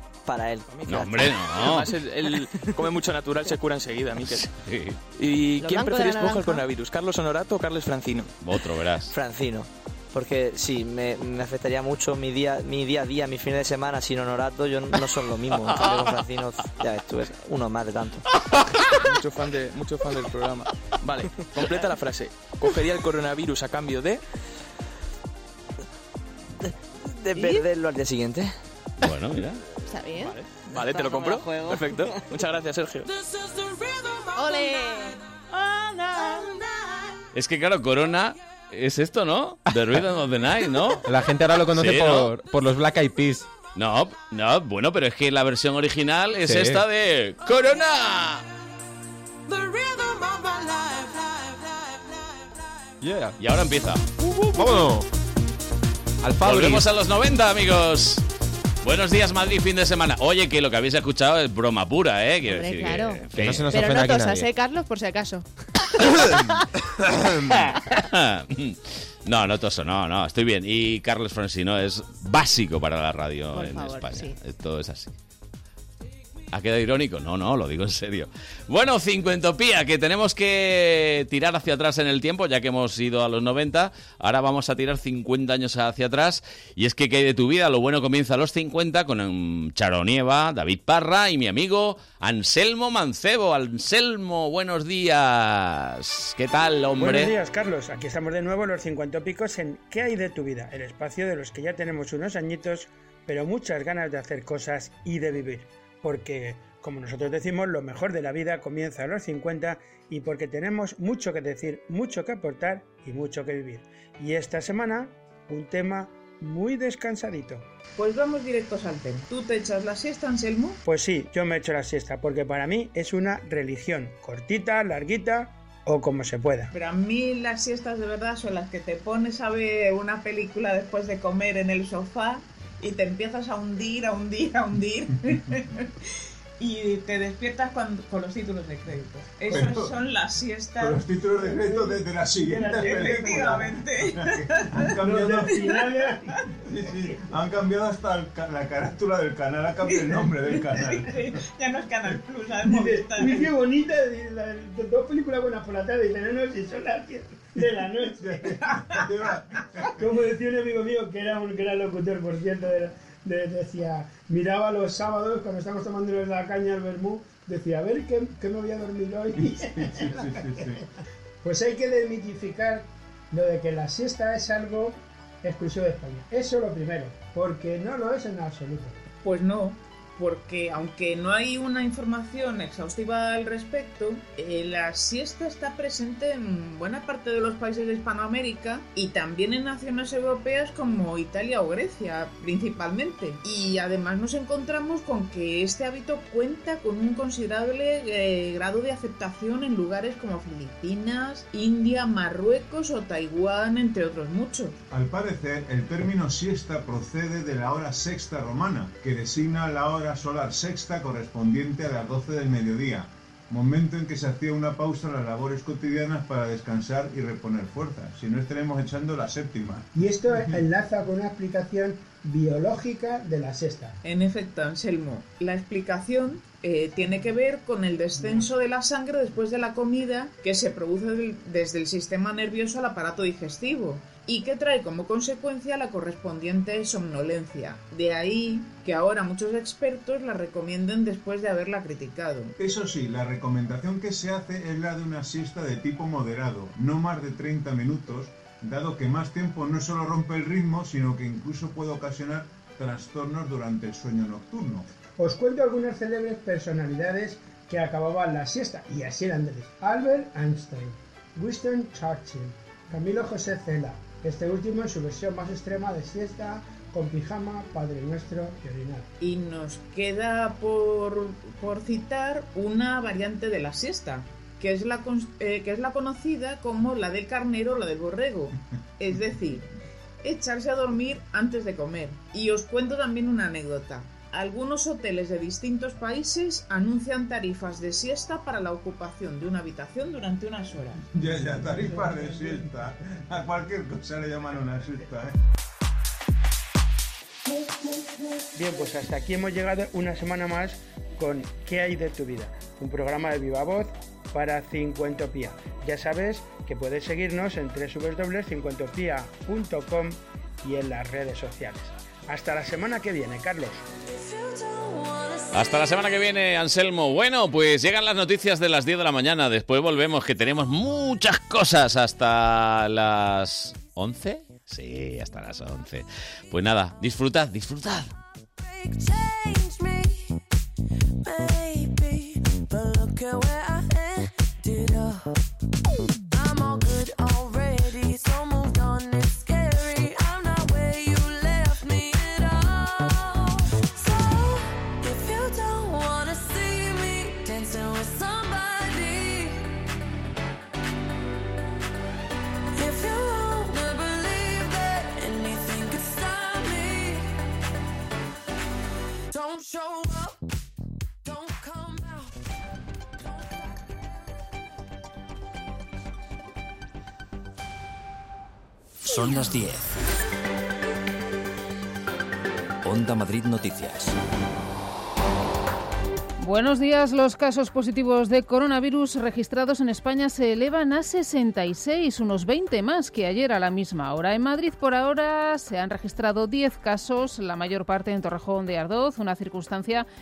para él. No, hombre, no. Además, él, él come mucho natural, se cura enseguida, Miquel. ¿Y Lo blanco de la quién prefieres que coja el naranja. coronavirus? ¿Carlos Honorato o Carles Francino? Otro, verás. Francino. Porque sí, me, me afectaría mucho mi día, mi día a día, mis fines de semana sin honorato, yo no son lo mismo. En cambio, con Francino, ya ves tú, es uno más de tanto. Mucho fan, de, mucho fan del programa. Vale, completa la frase. Cogería el coronavirus a cambio de... De perderlo al día siguiente. Bueno, mira. Está bien. Vale, te lo compro. Perfecto. Muchas gracias, Sergio. ¡Ole! Es que claro, Corona es esto, ¿no? The Rhythm of the Night, ¿no? La gente ahora lo conoce Sí, ¿no? por, por los Black Eyed Peas. No, no, bueno, pero es que la versión original es Sí. esta de Corona. The Y ahora empieza. ¡Vámonos! Al Fabri. Volvemos a los 90, amigos. Buenos días, Madrid, fin de semana. Oye, que lo que habéis escuchado es broma pura, ¿eh? Quiero Hombre, decir claro. que, en Que no se nos Pero no ofenda aquí tosas, nadie. ¿eh, Carlos? Por si acaso. no, no toso, no, no, estoy bien. Y Carlos Francino es básico para la radio Por en favor, España. Eh, sí. Todo es así. ¿Ha quedado irónico? No, no, lo digo en serio. Bueno, cincuentopía, que tenemos que tirar hacia atrás en el tiempo, ya que hemos ido a los 90. Ahora vamos a tirar 50 años hacia atrás. Y es que, ¿qué hay de tu vida? Lo bueno comienza a los 50 con mm, Charonieva, David Parra y mi amigo Anselmo Mancebo. Anselmo, buenos días. ¿Qué tal, hombre? Buenos días, Carlos. Aquí estamos de nuevo los 50 picos en ¿Qué hay de tu vida? El espacio de los que ya tenemos unos añitos, pero muchas ganas de hacer cosas y de vivir. Porque, como nosotros decimos, lo mejor de la vida comienza a los 50 y porque tenemos mucho que decir, mucho que aportar y mucho que vivir. Y esta semana, un tema muy descansadito. Pues vamos directos al tema. ¿Tú te echas la siesta, Anselmo? Pues sí, yo me echo la siesta porque para mí es una religión, cortita, larguita o como se pueda. Pero a mí las siestas de verdad son las que te pones a ver una película después de comer en el sofá y te empiezas a hundir, a hundir, a hundir. y te despiertas cuando- con los títulos de crédito. Esas Pero- son las siestas. Con los títulos de crédito desde las siguientes películas. Efectivamente. Han cambiado No, no. los finales. Sí, sí. Han cambiado hasta el ca- la carátula del canal, ha cambiado el nombre del canal. Sí, ya no es Canal Plus, ahora es Movistar. "Uy, qué bonita! Dos películas buenas por la tarde y tenemos y son las 10 de la noche. Como decía un amigo mío que era un gran locutor, por cierto, era- de- decía, miraba los sábados cuando estábamos tomando la caña al vermú, decía, a ver qué, qué me voy a dormir hoy. Pues hay que demitificar lo de que la siesta es algo exclusivo de España. Eso lo primero, porque no lo es en absoluto. Pues no, porque aunque no hay una información exhaustiva al respecto, eh, la siesta está presente en buena parte de los países de Hispanoamérica y también en naciones europeas como Italia o Grecia principalmente. Y además nos encontramos con que este hábito cuenta con un considerable eh, grado de aceptación en lugares como Filipinas, India, Marruecos o Taiwán, entre otros muchos. Al parecer, el término siesta procede de la hora sexta romana, que designa la hora solar sexta correspondiente a las 12 del mediodía, momento en que se hacía una pausa en las labores cotidianas para descansar y reponer fuerzas. Si no, estaremos echando la séptima. Y esto enlaza con una explicación biológica de la siesta. En efecto, Anselmo, la explicación eh, tiene que ver con el descenso de la sangre después de la comida que se produce del- desde el sistema nervioso al aparato digestivo y que trae como consecuencia la correspondiente somnolencia. De ahí que ahora muchos expertos la recomienden después de haberla criticado. Eso sí, la recomendación que se hace es la de una siesta de tipo moderado, no más de 30 minutos, dado que más tiempo no solo rompe el ritmo, sino que incluso puede ocasionar trastornos durante el sueño nocturno. Os cuento algunas célebres personalidades que acababan la siesta, y así eran tres. Albert Einstein, Winston Churchill, Camilo José Cela, este último en su versión más extrema de siesta, con pijama, Padre Nuestro y orinar. Y nos queda por, por citar una variante de la siesta, que es la, cons- eh, que es la conocida como la del carnero o la del borrego. Es decir, echarse a dormir antes de comer. Y os cuento también una anécdota. Algunos hoteles de distintos países anuncian tarifas de siesta para la ocupación de una habitación durante unas horas. Ya, ya, tarifa de siesta. A cualquier cosa le llaman una siesta, ¿eh? Bien, pues hasta aquí hemos llegado una semana más con ¿Qué hay de tu vida? Un programa de viva voz para Cincuentopía. Ya sabes que puedes seguirnos en www.cincuentopía.com y en las redes sociales. Hasta la semana que viene, Carlos. Hasta la semana que viene, Anselmo. Bueno, pues llegan las noticias de las 10 de la mañana. Después volvemos, que tenemos muchas cosas hasta las 11. Sí, hasta las 11. Pues nada, disfrutad, disfrutad. Change me, maybe, but look at where I ended up. I'm all good already, so moved on. It's scary. I'm not where you left me at all. So if you don't wanna see me dancing with somebody, if Son las 10. Onda Madrid Noticias. Buenos días. Los casos positivos de coronavirus registrados en España se elevan a 66, unos 20 más que ayer a la misma hora. En Madrid, por ahora, se han registrado 10 casos, la mayor parte en Torrejón de Ardoz, una circunstancia